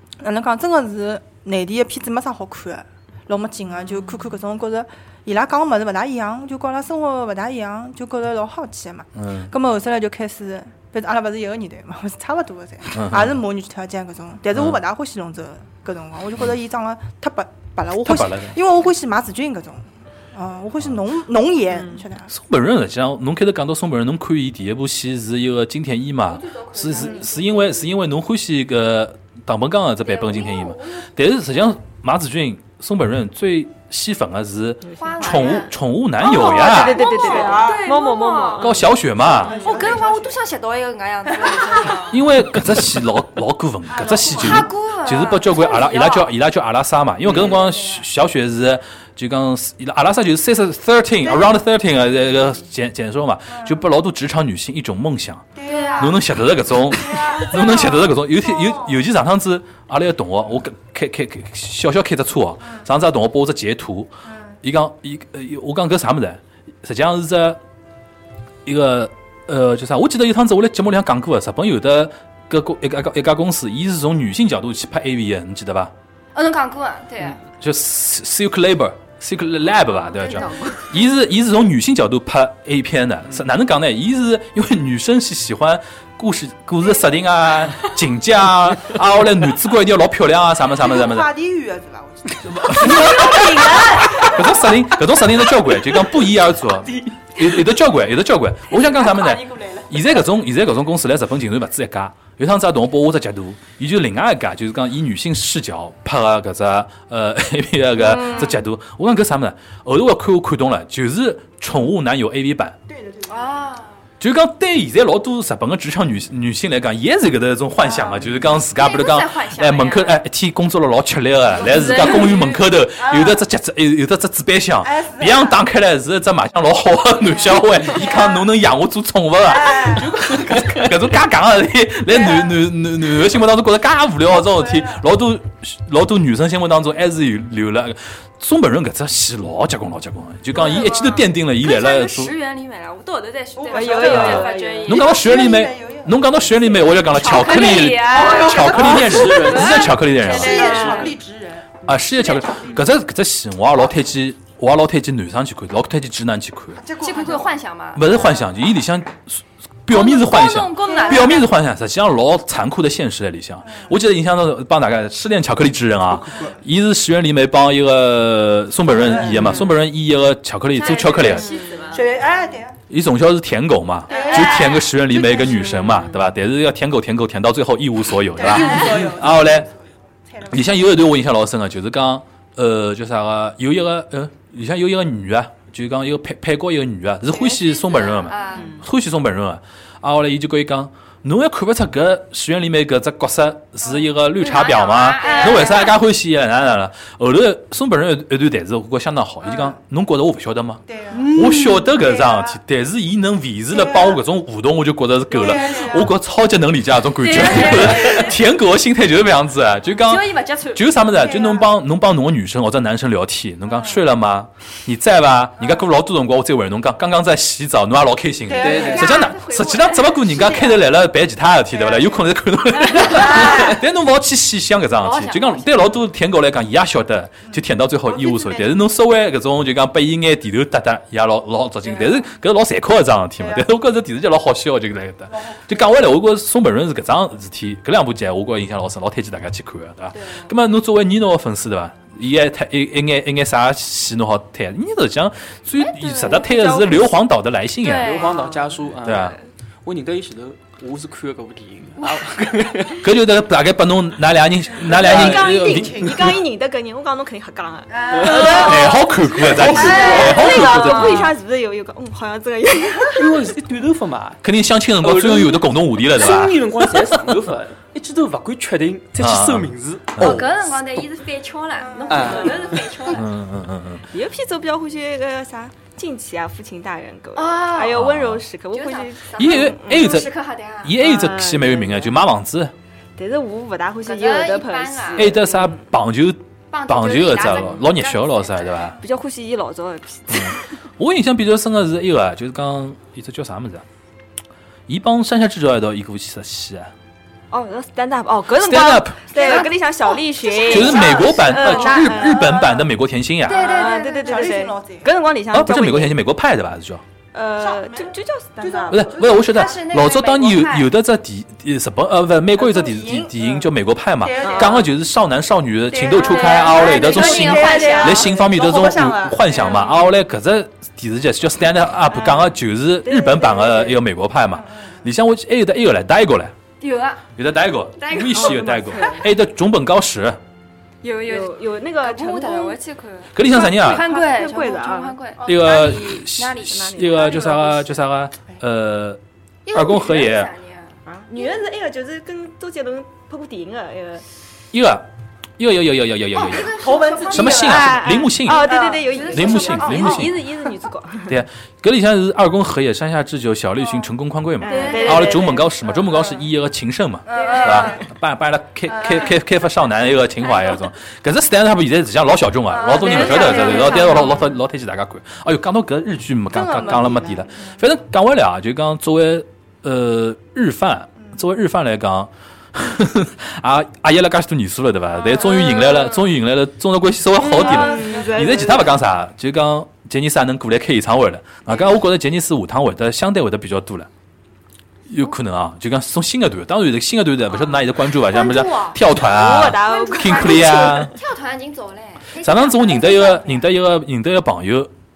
哪能讲，真个是内地的片子没啥好看的，老没劲个，就看看搿种觉着伊拉讲个物事勿大一样，就跟阿拉生活勿大一样，就觉着老好奇个嘛。嗯，葛末后头来就开始，反正阿拉勿是一个年代嘛， 是差勿多个嗯侪，也是魔女条件搿种。但是我勿大欢喜龙舟搿辰光，我就觉着伊长得太白白了，我太欢喜白了，因为我欢喜马子俊搿种。嗯，我欢喜浓浓颜，晓得伐？松本润实际上，侬开头讲到松本润，侬看伊第一部戏是一个金田一嘛？是是是因为是因为侬欢喜啊哦搿唐本刚个只版本的金田一嘛？但是实际上，马子俊、松本润最吸粉个是花嗯篮宠物呀宠物男友哦 呀对，对对对对啊对，对某某某某某某，搞小雪嘛。哦，搿辰光我都想吸到一个搿能样子的女生了。因为搿只戏老老过分，搿只戏就是太过分了就是拨交关阿拉太伊重拉要叫伊拉叫阿拉莎嘛，因为搿辰光小雪是就讲伊拉阿拉莎就是三十 thirteen around thirteen 啊这个简简说嘛，就拨老多职场女性一种梦想，对啊呀侬能吸得着搿 种，啊侬能吸得着搿种。有天有尤其上趟子，阿拉一个同学，我搿开开开小小开只车哦，嗯上次阿同学拨我只截图，伊讲伊呃伊我讲搿啥物事？实际上是只一个呃叫啥？我记得有趟子我来节目里向讲过的，日本有的搿公一家一家公司，伊是从女性角度去拍 AV 的，侬记得伐？哦，侬讲过啊，对。就 Silk Labor。Secret Lab 吧，嗯对吧？啊真叫的，哦伊是伊是从女性角度拍 A 片的，是哪能讲呢？伊是因为女生是喜欢故事故事设定啊、情节啊，啊，后来男主角一定要老漂亮啊，啥么啥么啥么 的。话题语言是吧？我记得搿种设定，搿种设定是交关，就讲不一而足，有有的交关，有的交关。我想讲啥么呢？现在搿种现在搿种公司来日本竟然勿止一家。有趟子啊阿同学拨我只截图，伊就另外一家，就是讲以女性视角拍个搿只呃 A P 个搿只截图。我讲搿啥物事？后头我看我看懂了，就是宠物男友 A V 版。对 的对的。啊，就是讲对现在老多日本个职场女女性来讲，也是搿搭一种幻想个，啊就是讲自家比如讲啊对都在幻，想哎呀门口哎一天工作了老吃力个， 来自家公园门口头啊有的只脚趾，有有的只纸板箱哎是，啊别样打开来是一只卖相老好 个男小孩，伊讲侬能养我做宠物啊？哎，搿种介戆个事体，来哎男男男男个心目当中觉得介无聊个种事体，老多老多女生心目当中还是有留了。松本润搿只戏老结棍老结棍的，就讲伊一记头奠定了伊来搿了算做哎是。十元里面了，我到后头再我再有有有有发觉 伊侬讲到雪里有妹有有，侬讲到雪里妹，我就讲了哎巧克力，啊巧克力 恋人，是叫巧克力恋人伐是一个巧克力职人，啊，是一个巧克力。搿只搿只戏，我也老推荐，我也老推荐男生去看，老推荐直男去看。结果去看看幻想嘛。勿是幻想，就伊里向表面是幻想，高中高中哪能表面是幻想，实际上老残酷的现实在里向。我记得印象中帮大家失恋巧克力之人啊，伊是石原里美帮一个松本润演的嗯嘛，松本润演一个巧克力做巧克力的。妻子嘛学员哎对啊，伊从小是舔狗嘛，就舔个石原里美一个女神嗯嘛，对吧？但是要舔狗舔狗舔到最后一无所有，对吧？啊然后嘞，菜了里向有一段我印象老深个，就是讲呃叫啥个，有一个呃里向有一个女个，就是讲一个配配角一个女个，是欢喜松本润嗯个嘛，啊，欢喜松本润个。啊后来伊就跟伊讲，侬还看勿出搿石原里美搿只角色是一个绿茶婊吗绿茶婊啊？侬为啥介欢喜伊啊？哪能哪能？后头松本润有一段台词我觉着相当好，伊就嗯讲侬觉着我勿晓得吗？对啊，我晓得搿桩啊事体，啊但是伊能维持了帮我搿种互动，我就觉着是够了对啊对啊。我觉超级能理解搿种感对啊 觉，舔狗的心态就是搿样子，啊就只讲要伊勿接触，就是啊啥物事，对就侬帮侬帮侬个女生或者男生聊天，侬讲睡了吗？你在伐？人家过老多辰光，我再回侬讲，刚刚在洗澡，侬也老开心的。对实际上呢，实际上只不过人家开头来了办其他事啊体，对勿啦？有空来看侬。 但侬勿好去细想搿嗯桩事体，就讲对老多舔狗来讲，伊也晓得，就舔到最后一无所有。但是侬稍微搿种就讲拨伊眼甜头搭搭，伊也老老着急。但是搿老残酷一桩事体嘛。但是我觉着电视剧老好笑，就搿来搿搭。就讲回来，我觉着松本润是搿桩事体，搿两部剧我觉着印象老深，老推荐大家去看个，对伐？葛末侬作为尼诺个粉丝对伐？伊还推一一眼一眼啥戏侬好推？尼诺讲最值得推个是《硫磺岛的来信》呀，对硫磺岛家书啊，哎对伐？我认得伊前头，我是看了搿部电影的，搿就得大概拨侬㑚两人㑚两伊讲伊人认伊讲伊认得搿人，我讲侬肯定瞎讲个。哎还呃好看过个，咱还哎好那看个过我不以的，前是不是有有个嗯，好像这个有。 因为是一短头发嘛，肯定相亲辰光最后有的共同话题了，对伐中？年辰光侪是长头发，一记头勿敢确定，再去搜名字。哦，搿辰光呢，伊是反敲了，嗯侬看后头是反敲了。嗯嗯嗯嗯，有一批子我比较欢喜那个啥近期啊，父亲大人狗，啊还有温柔时刻，我就是欢喜。伊还有还有只时刻黑的啊，伊还有只戏蛮有名个，就买房子，但是我勿大欢喜伊后头拍啊还有戏，只啥棒球棒球个搿只老热血个老啥对伐？？比较欢喜伊老早的片子。我印象比较深个是一个，就是讲伊只叫啥物事啊？伊帮山下智久一道演过啥戏啊哦，那 stand up，哦，搿辰？Stand 光 Up，哦对，搿里向小栗旬，哎就是美国版呃呃日日本版的美国甜心呀。嗯对啊，对对对对小栗对旬老早搿辰光里向啊，不是美国呃交关甜心，美国派对吧？是叫？呃，就就叫 stand 不 up，是，不是，我晓得它是那，个老早当年美国派有有的只电呃日本呃不美国有只电有种电影电影叫《美国派》嘛对啊对，讲个就是少男少女情窦初开啊，后来有的种性对对嗯啊对来性方面的种老好想啊幻想嘛，啊后来搿只电视剧叫《Stand Up》，讲嗯个就是日本版的一个美国派嘛。里向我还有的还有嘞，Daigo 嘞，有啊，有的哎 Daigo， Daigo，无意识有 Daigo，还有的种本高史，有有，有有那个搿部成我特别功会，去看。搿里向啥人啊？看贵，看贵的啊全部看贵。那个哪哦里哪里一个叫啥个叫啥个呃，二宫和也一个女的是啥人啊女的是一个就是跟周杰伦拍过电影的一个一个一个一个一个一个一个一个哦一个哦头文字 D 什么信哎啊？哎铃木信哦，对对对，有铃木信哦铃木信伊是伊是女主角，对，搿里向是二宫和也、山下智久、小栗旬、成功宽贵嘛。 嗯哦对啊，阿拉竹本高史嘛，竹本高史伊一个情圣嘛，嗯对嗯伐？帮帮阿拉开开开开发少男一个情怀一种。搿只 stand up 现在实际上老小众啊，老多人勿晓得，对老但老老推老推荐大家看。哎哟，讲到搿日剧嘛，讲讲讲了没底了。反正讲回来啊，就讲作为呃日饭，作为日饭来讲。啊，阿爷了介许多年数了，对伐？但终于迎来了，终于迎来了中日关系稍微好一点了。啊现在其他勿讲啥，就讲杰尼斯也能过来开演唱会了。啊，搿我觉着杰尼斯下趟会得相对会得比较多了。有可能啊，就讲送新的团，当然这个新的团勿晓得㑚现在关注伐？像什么关注像啊跳团我啊、打我 King Cole 啊。跳团已经走了。上趟子我认得一个认得一个认得一个朋友，